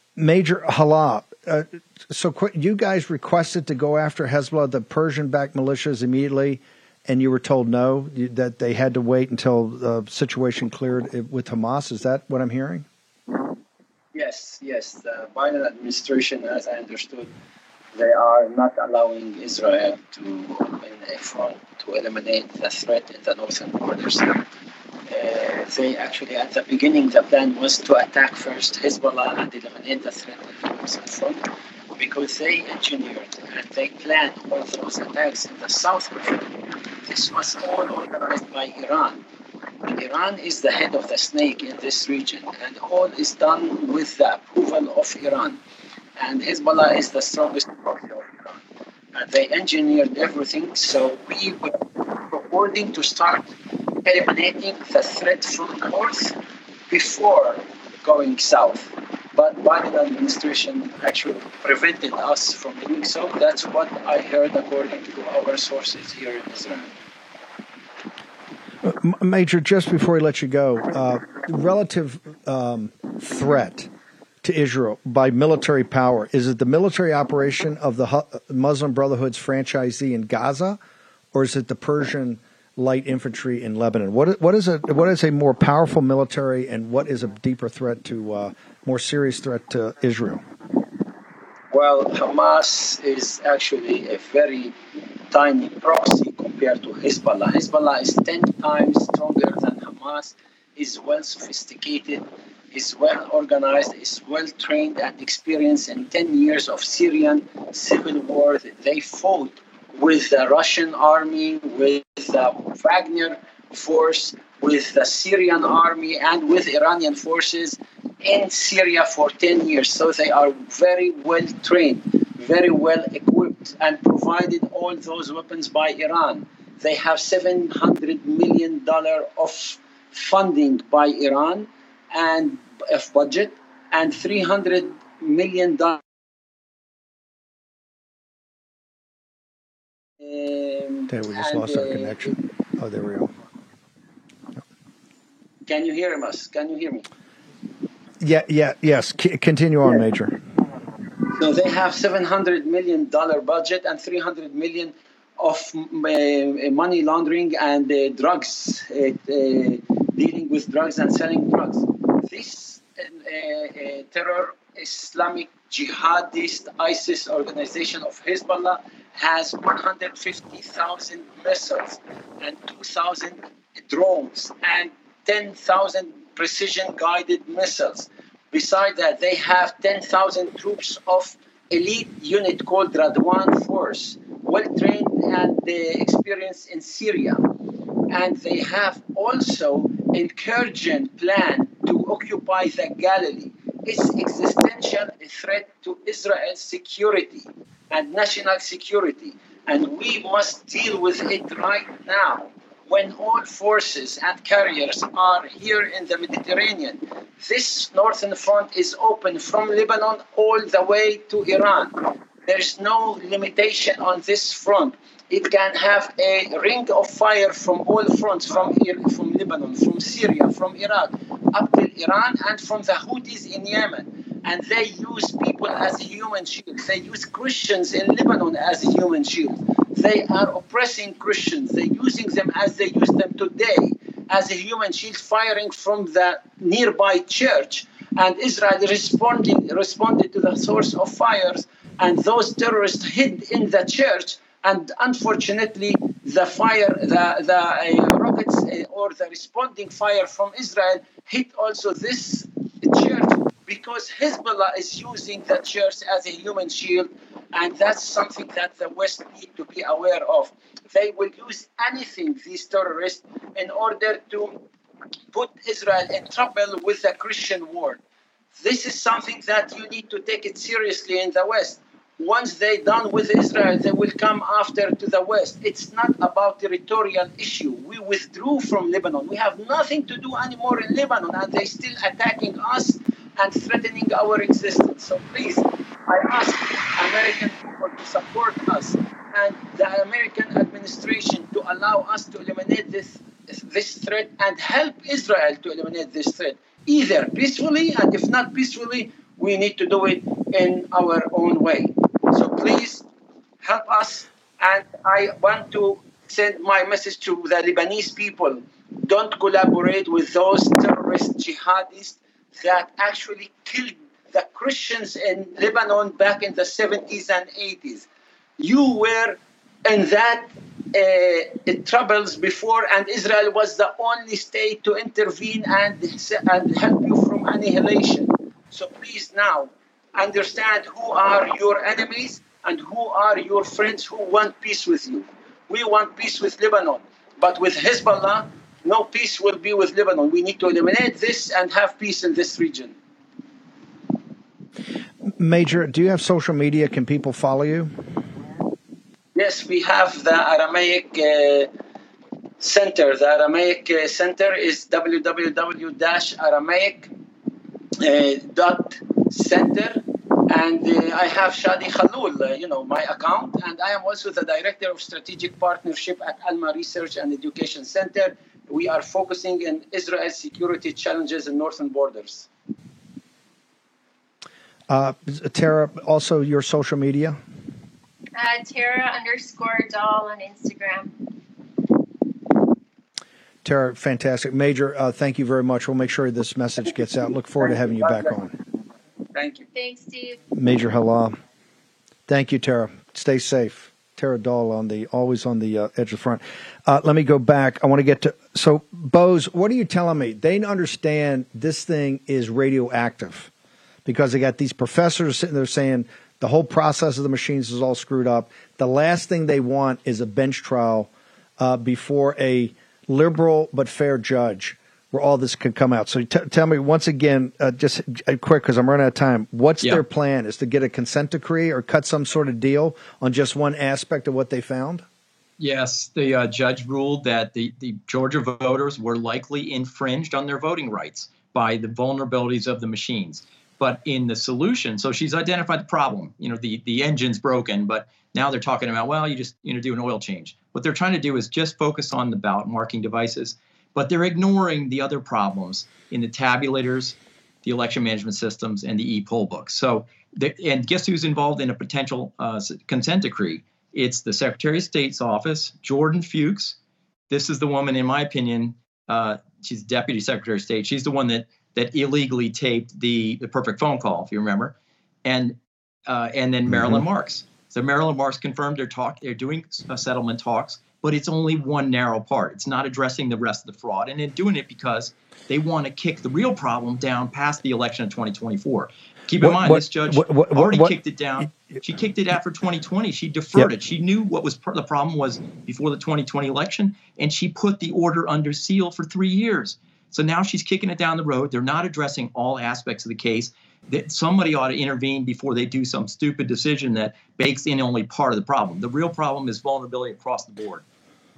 Major Hala, uh, so quick, you guys requested to go after Hezbollah, the Persian-backed militias, immediately – and you were told no, that they had to wait until the situation cleared with Hamas. Is that what I'm hearing? Yes, yes. The Biden administration, as I understood, they are not allowing Israel to open a front to eliminate the threat in the northern borders. They actually, at the beginning, the plan was to attack first Hezbollah and eliminate the threat northern front because they engineered and they planned all those attacks in the south This was all organized by Iran. Iran is the head of the snake in this region, and all is done with the approval of Iran. And Hezbollah is the strongest party of Iran. And they engineered everything, so we were purporting to start eliminating the threat from north before going south but Biden administration actually prevented us from doing so. That's what I heard according to our sources here in Israel. Major, just before we let you go, uh, relative um, threat to Israel by military power is it the military operation of the Muslim Brotherhood's franchisee in Gaza, or is it the Persian light infantry in Lebanon? What what is a what is a more powerful military, and what is a deeper threat to uh, more serious threat to Israel? Well, Hamas is actually a very tiny proxy compared to Hezbollah. Hezbollah is 10 times stronger than Hamas, is well sophisticated, is well organized, is well trained and experienced in 10 years of Syrian civil war. They fought with the Russian army, with the Wagner force, with the Syrian army, and with Iranian forces in Syria for 10 years. So they are very well trained, very well equipped, and provided all those weapons by Iran. They have $700 million of funding by Iran and of budget and $300 million. Okay, we just lost uh, our connection. Oh, there we go. Can you hear us? Can you hear me? Yeah, yeah, yes. C- continue on, Major. So they have seven hundred million dollar budget and three hundred million of uh, money laundering and uh, drugs, uh, uh, dealing with drugs and selling drugs. This uh, uh, terror Islamic jihadist ISIS organization of Hezbollah has 150,000 missiles and 2,000 drones and 10,000 precision guided missiles. Besides that, they have 10,000 troops of elite unit called Radwan Force, well trained and experienced in Syria. And they have also incursion plan to occupy the Galilee. It's existential threat to Israel's security and national security. And we must deal with it right now when all forces and carriers are here in the Mediterranean. This northern front is open from Lebanon all the way to Iran. There's no limitation on this front. It can have a ring of fire from all fronts, from from Lebanon, from Syria, from Iraq, up to Iran, and from the Houthis in Yemen. And they use people as human shields. They use Christians in Lebanon as human shields. They are oppressing Christians. They're using them as they use them today. as a human shield firing from the nearby church. And Israel responding, responded to the source of fires, and those terrorists hid in the church. And unfortunately, the fire, the, the uh, rockets uh, or the responding fire from Israel hit also this church because Hezbollah is using the church as a human shield, and that's something that the West need to be aware of. They will use anything, these terrorists, in order to put Israel in trouble with the Christian world. This is something that you need to take it seriously in the West. Once they're done with Israel, they will come after to the West. It's not about territorial issue. We withdrew from Lebanon. We have nothing to do anymore in Lebanon, and they're still attacking us and threatening our existence. So please, I ask American people to support us and the American administration to allow us to eliminate this this threat and help Israel to eliminate this threat, either peacefully, and if not peacefully, we need to do it in our own way. Please help us. And I want to send my message to the Lebanese people don't collaborate with those terrorist jihadists that actually killed the Christians in Lebanon back in the 70s and 80s. You were in that uh, troubles before, and Israel was the only state to intervene and, and help you from annihilation. So please now understand who are your enemies and who are your friends who want peace with you. We want peace with Lebanon, but with Hezbollah, no peace will be with Lebanon. We need to eliminate this and have peace in this region. Major, do you have social media? Can people follow you? Yes, we have the Aramaic uh, Center. The Aramaic uh, Center is www-aramaic.center. And uh, I have Shadi Khalloul, uh, you know, my account. And I am also the Director of Strategic Partnership at Alma Research and Education Center. We are focusing on Israel's security challenges in northern borders. Uh, Tara, also your social media? Uh, Tara underscore doll on Instagram. Tara, fantastic. Major, uh, thank you very much. We'll make sure this message gets out. Look forward to having you back on. Thank you. Thanks, Steve. Major Hala. Thank you, Tara. Stay safe. Tara Dahl on the always on the uh, edge of the front. Uh, let me go back. I want to get to so Bowes. What are you telling me? They understand this thing is radioactive because they got these professors sitting there saying the whole process of the machines is all screwed up. The last thing they want is a bench trial uh, before a liberal but fair judge where all this could come out. So t- tell me once again, uh, just uh, quick because I'm running out of time. What's yeah. their plan? Is to get a consent decree or cut some sort of deal on just one aspect of what they found? Yes, the uh, judge ruled that the, the Georgia voters were likely infringed on their voting rights by the vulnerabilities of the machines but in the solution so she's identified the problem you know the the engine's broken but now they're talking about well you just you know do an oil change what they're trying to do is just focus on the ballot marking devices but they're ignoring the other problems in the tabulators the election management systems and the e-poll books. So and guess who's involved in a potential uh, consent decree? It's the secretary of state's office jordan fuchs. This is the woman in my opinion uh, she's deputy secretary of state. She's the one that that illegally taped the the perfect phone call, if you remember, and uh, and then Marilyn mm-hmm. Marks. So Marilyn Marks confirmed they're talk they're doing uh, settlement talks, but it's only one narrow part. It's not addressing the rest of the fraud, and they're doing it because they want to kick the real problem down past the election of 2024. Keep in what, mind, what, this judge what, already kicked it down. She kicked it after 2020. She deferred yep. it. She knew what was the problem was before the 2020 election, and she put the order under seal for three years. So now she's kicking it down the road. They're not addressing all aspects of the case. That somebody ought to intervene before they do some stupid decision that bakes in only part of the problem. The real problem is vulnerability across the board.